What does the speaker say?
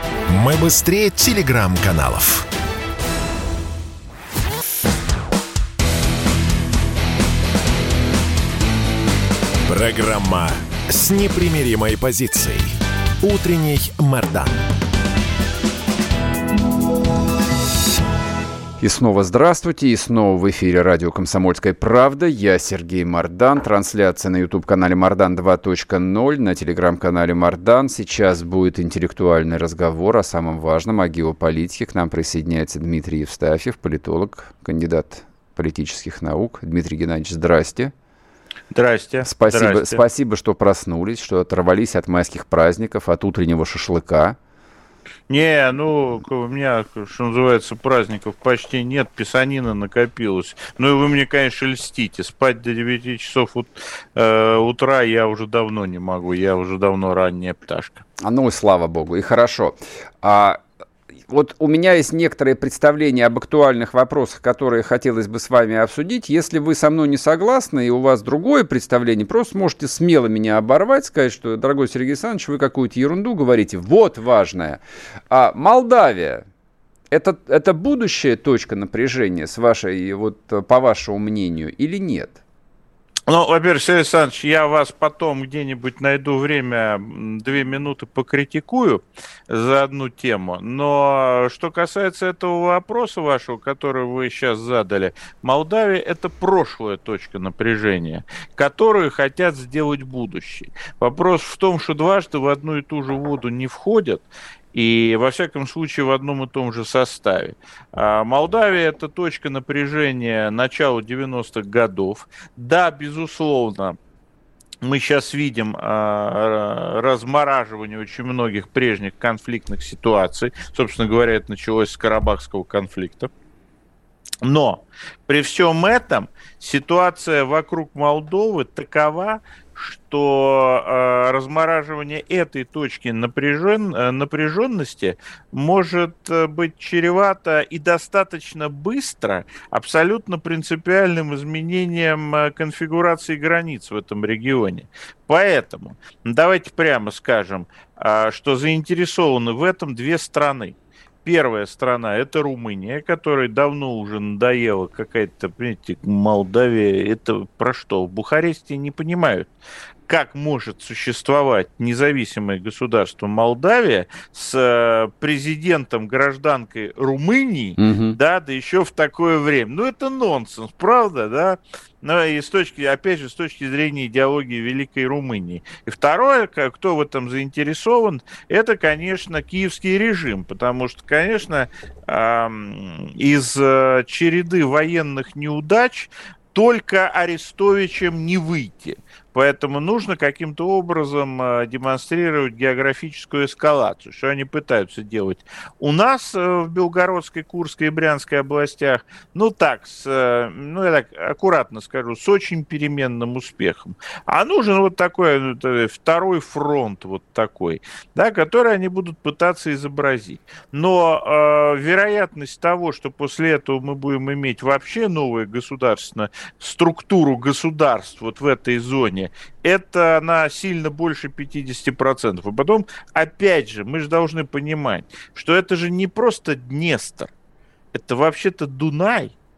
Мы быстрее телеграм-каналов. Программа с непримиримой позицией. Утренний Мордан. И снова здравствуйте, и снова в эфире радио «Комсомольская правда». Я Сергей Мордан. Трансляция на YouTube-канале «Мордан 2.0», на телеграм-канале «Мордан». Сейчас будет интеллектуальный разговор о самом важном, о геополитике. К нам присоединяется Дмитрий Евстафьев, политолог, кандидат политических наук. Дмитрий Геннадьевич, здрасте. Здрасте. Спасибо, Здрасте. спасибо, что проснулись, что оторвались от майских праздников, от утреннего шашлыка. Не, ну, у меня, что называется, праздников почти нет, писанина накопилась. Ну и вы мне, конечно, льстите. Спать до 9 часов ут, э, утра я уже давно не могу, я уже давно ранняя пташка. А ну и слава богу, и хорошо. А, вот у меня есть некоторые представления об актуальных вопросах, которые хотелось бы с вами обсудить. Если вы со мной не согласны и у вас другое представление, просто можете смело меня оборвать, сказать, что, дорогой Сергей Александрович, вы какую-то ерунду говорите. Вот важное. А Молдавия, это, это будущая точка напряжения, с вашей, вот, по вашему мнению, или нет? Ну, во-первых, Сергей Александрович, я вас потом где-нибудь найду время, две минуты покритикую за одну тему. Но что касается этого вопроса вашего, который вы сейчас задали, Молдавия – это прошлая точка напряжения, которую хотят сделать будущей. Вопрос в том, что дважды в одну и ту же воду не входят, и, во всяком случае, в одном и том же составе. А Молдавия – это точка напряжения начала 90-х годов. Да, безусловно, мы сейчас видим э, размораживание очень многих прежних конфликтных ситуаций. Собственно говоря, это началось с Карабахского конфликта. Но при всем этом ситуация вокруг Молдовы такова, что э, размораживание этой точки напряжен, э, напряженности может э, быть чревато и достаточно быстро абсолютно принципиальным изменением э, конфигурации границ в этом регионе. Поэтому давайте прямо скажем, э, что заинтересованы в этом две страны. Первая страна – это Румыния, которой давно уже надоела какая-то, понимаете, Молдавия. Это про что? В Бухаресте не понимают, как может существовать независимое государство Молдавия с э, президентом, гражданкой Румынии, Мгм. да, да еще в такое время. Ну, это нонсенс, правда, да? Но и с точки, опять же, с точки зрения идеологии Великой Румынии. И второе, кто в этом заинтересован, это, конечно, киевский режим, потому что, конечно, из э, череды военных неудач только Арестовичем не выйти. Поэтому нужно каким-то образом э, демонстрировать географическую эскалацию, что они пытаются делать. У нас э, в Белгородской, Курской и Брянской областях, ну так, с, э, ну я так аккуратно скажу, с очень переменным успехом. А нужен вот такой ну, второй фронт вот такой, да, который они будут пытаться изобразить. Но э, вероятность того, что после этого мы будем иметь вообще новую государственную структуру государств вот в этой зоне, это на сильно больше 50%. И потом, опять же, мы же должны понимать, что это же не просто Днестр, это вообще-то Дунай,